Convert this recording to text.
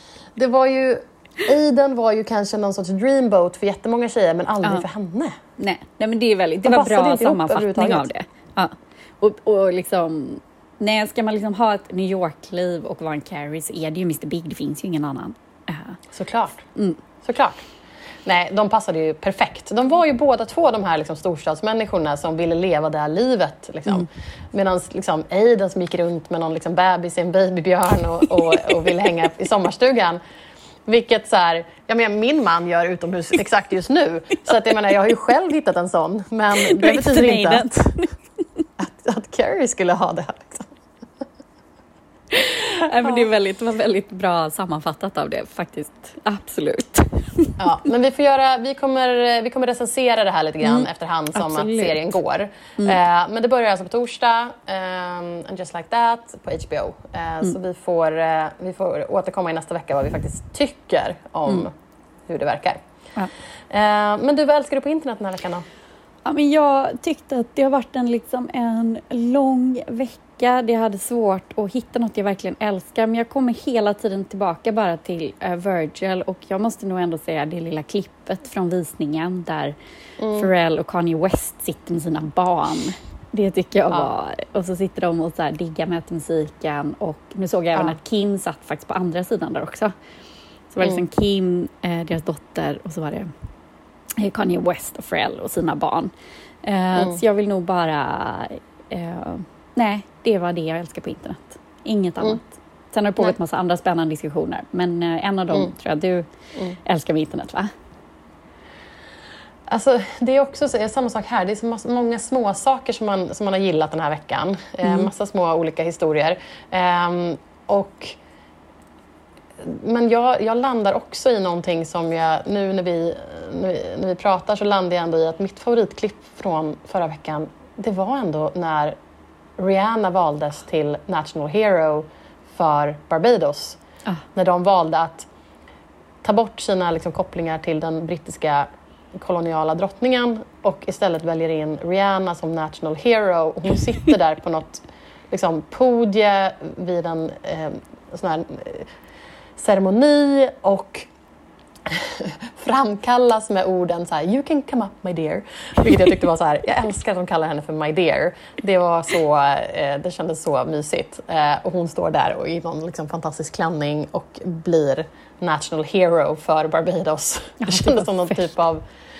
det var ju... Aiden var ju kanske någon sorts dreamboat för jättemånga tjejer men aldrig Ja. för henne. Nej, nej men det är väldigt, det De var bra sammanfattning av det. Ja. Och, och liksom, nej, ska man liksom ha ett New York-liv och vara en Carrie så är det ju Mr Big, det finns ju ingen annan. Ja. Såklart. Mm. Såklart. Nej, de passade ju perfekt. De var ju båda två de här liksom, storstadsmänniskorna som ville leva det här livet. Liksom. Mm. Medan liksom, Aiden som gick runt med någon liksom, bebis i en babybjörn och, och, och ville hänga i sommarstugan. Vilket så här, jag menar, min man gör utomhus exakt just nu. Så att, jag, menar, jag har ju själv hittat en sån. Men det betyder inte att, att, att Carrie skulle ha det. Liksom. Nej, men det, är väldigt, var väldigt bra sammanfattat av det faktiskt. Absolut. Ja, men vi, får göra, vi, kommer, vi kommer recensera det här lite grann efterhand som Absolut. att serien går. Eh, men det börjar alltså på torsdag, um, and just like that, på HBO. Eh, Så vi får, eh, vi får återkomma i nästa vecka vad vi faktiskt tycker om hur det verkar. Ja. Eh, men du, vad älskar du på internet den här veckan då? Ja, men jag tyckte att det har varit en, liksom, en lång vecka. Det hade svårt att hitta något jag verkligen älskar men jag kommer hela tiden tillbaka bara till eh, Virgil och jag måste nog ändå säga det lilla klippet från visningen där Pharrell och Kanye West sitter med sina barn. Det tycker jag Ja. var... Och så sitter de och så här diggar med musiken och nu såg jag även Ja. att Kim satt faktiskt på andra sidan där också. Så var det liksom Kim, eh, deras dotter och så var det Kanye West och Pharrell och sina barn. Eh, Mm. Så jag vill nog bara... Eh, nej, det var det jag älskar på internet. Inget Mm. annat. Sen har det pågått massa andra spännande diskussioner, men eh, en av dem Mm. tror jag du Mm. älskar med internet, va? Alltså, det är också så, samma sak här. Det är så massa, många små saker som man, som man har gillat den här veckan. Eh, massa små olika historier. Ehm, och, men jag, jag landar också i någonting som jag, nu när vi, när vi, när vi pratar så landar jag ändå i att mitt favoritklipp från förra veckan, det var ändå när Rihanna valdes till National Hero för Barbados. Ah. När de valde att ta bort sina liksom, kopplingar till den brittiska koloniala drottningen och istället väljer in Rihanna som national hero. Och hon sitter där på något liksom, podie vid en eh, sån här eh, ceremoni och framkallas med orden så här, you can come up my dear. Vilket jag tyckte var så här, jag älskar att de kallar henne för my dear. Det var så, eh, det kändes så mysigt. Eh, och hon står där och i någon liksom fantastisk klänning och blir national hero för Barbados. Ja, det kändes som någon typ av,